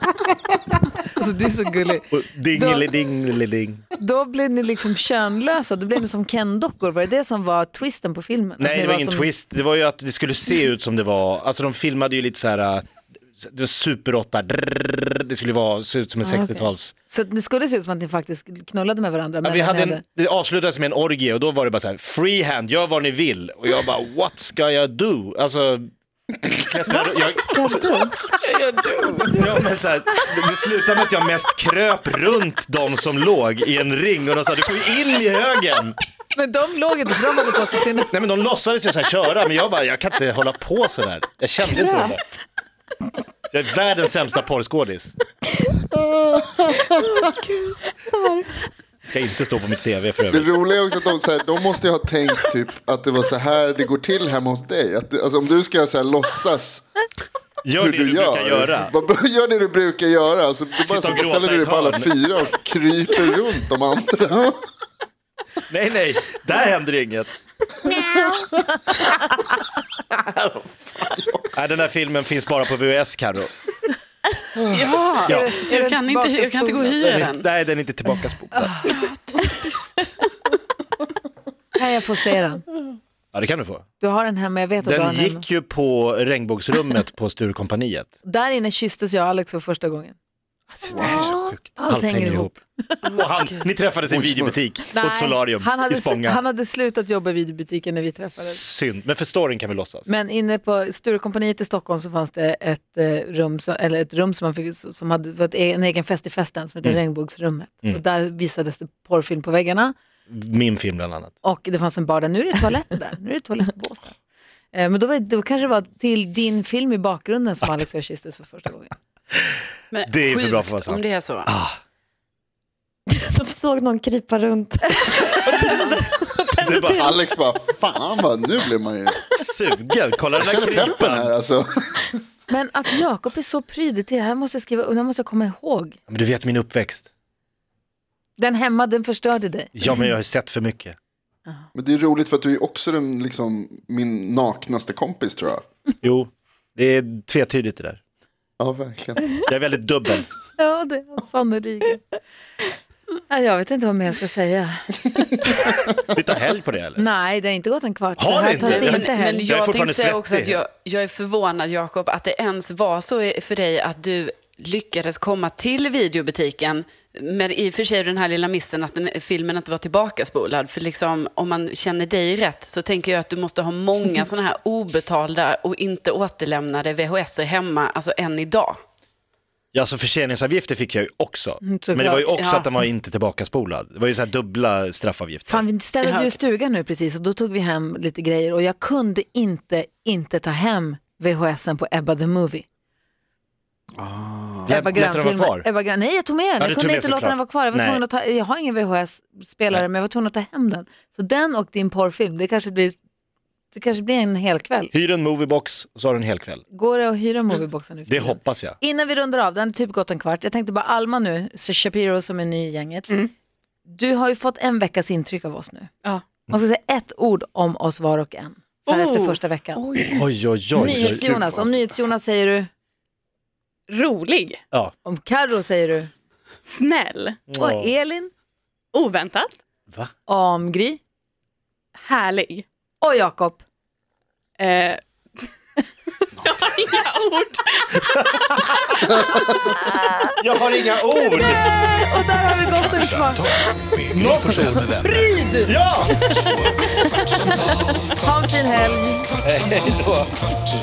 Alltså, du är så gullig. Och Dingelidingeliding. Då blev ni liksom könlösa, då blev ni som Ken-dockor. Var det det som var twisten på filmen? Att Nej ni det var ingen som... twist, det var ju att det skulle se ut som det var, alltså de filmade ju lite så här, äh, det var super 8, det skulle vara, se ut som en Ah, 60-tals... Så att det skulle se ut som att ni faktiskt knullade med varandra. Ja, Men vi ni hade en, det avslutades med en orgie och då var det bara så här, freehand, gör vad ni vill. Och jag bara, what ska jag do? Alltså, klättrade, jag, ja, men så här, det- det slutade med att jag mest kröp runt de som låg i en ring och de sa, du får ju in i högen. Men de låg inte, för de hade på sig sina... Nej men de låtsades ju så här köra, men jag bara, jag kan inte hålla på så där. Jag kände inte det där. Så jag är världens sämsta porrskådis. Ska inte stå på mitt CV för Det övrigt. roliga är också att de, så här, de måste ju ha tänkt typ, att det var så här det går till hemma hos dig. Att, du- alltså, om du ska så här, låtsas Gör hur det du du gör. brukar göra. Bara, gör det du brukar göra. Alltså, du bara och så gråta ställer i du dig på alla ett hörn. fyra och kryper runt de andra. Nej, nej, där händer inget. nej, den här filmen finns bara på VHS, Carro. Ja, Ja. Så jag, kan inte, jag kan inte gå och hyra Den är, den. nej, den är inte tillbaka spolad. Kan jag få se den? Ja, det kan du få. Du har den hemma, jag vet att du har Den den hemma. gick ju på regnbågsrummet på Sturecompagniet. Där inne kysstes jag och Alex för första gången. Alltså, det här är så sjukt. Allt hänger Och han, ni träffades i en videobutik på ett solarium han hade, i Spånga. han hade slutat jobba i videobutiken när vi träffades. Synd, men för storyn kan vi låtsas. Men inne på Sturecompagniet i Stockholm så fanns det ett eh, rum, som, eller ett rum som, man fick, som hade var ett, e- en egen fest i festen som hette Regnbågsrummet. Och där visades det porrfilm på väggarna Min film bland annat. och det fanns en bar där. Nu är det toaletter där, nu är det toalettbås där. Eh, Men då, var det, då kanske det var till din film i bakgrunden som Alex och jag kysstes för första gången. Men Det är för sjukt bra för att vara sant. om det är så. Ah. De såg någon krypa runt. Du är bara Alex bara, fan vad, nu blir man ju... sugen, kolla den Jag där känner peppen här krypan. alltså. Men att Jakob är så prydig till det här måste jag skriva, och det här måste jag komma ihåg. Men du vet min uppväxt. Den hemma, den förstörde dig. Ja, men jag har ju sett för mycket. Men det är roligt för att du är också den, liksom, min naknaste kompis tror jag. Jo, det är tvetydigt det där. Ja, verkligen. Jag är väldigt dubbel. Ja, det är sannolikt. Ja, jag vet inte vad mer jag ska säga. Vi tar helg på det eller? Nej, det har inte gått en kvart. Har det här det inte? tas det Men- inte men heller. Jag är jag fortfarande tänkte säga också att 30. jag, jag är förvånad Jakob att det ens var så i- för dig att du lyckades komma till videobutiken med i och för sig den här lilla missen att den, filmen inte var tillbakaspolad. För liksom, om man känner dig rätt så tänker jag att du måste ha många sådana här obetalda och inte återlämnade VHS hemma, alltså än idag. Ja, alltså förseningsavgifter fick jag ju också. Mm, såklart. men det var ju också Ja. att den var inte tillbakaspolad. Det var ju så här dubbla straffavgifter. Fan, vi städade ju stugan nu precis och då tog vi hem lite grejer och jag kunde inte, inte ta hem VHSen på Ebba the Movie. Lät- Ebba lät den vara Grön-filmen. kvar? Ebba Grön. Nej, jag tog med den. Ja, du jag tog kunde med inte låta såklart. den vara kvar. Jag, var Nej. tvungen att ta, jag har ingen VHS-spelare, Nej. men jag var tvungen att ta hem den. Så den och din porrfilm, det kanske blir, det kanske blir en hel kväll. Hyr en moviebox och så har du en hel kväll. Går det att hyra movieboxen nu? för Det tiden? hoppas jag. Innan vi rundar av, den har typ gått en kvart. Jag tänkte bara Alma nu, så Shapiro som är ny i gänget. Mm. Du har ju fått en veckas intryck av oss nu. Ja. Man ska säga ett ord om oss var och en. Så här Oh. efter första veckan. Oj, oj, oj. oj, oj. NyhetsJonas, om NyhetsJonas säger du, Rolig, Ja. om Carro säger du, snäll, och Elin, oväntat, Va? om Gry härlig. och Jakob. Eh, Jag har inga ord. Jag har inga ord! Och där har vi gått en kvart. Kvartsamtal med Gry Forssell med vänner. Pryd! Ja! Ha en fin helg. Hej då.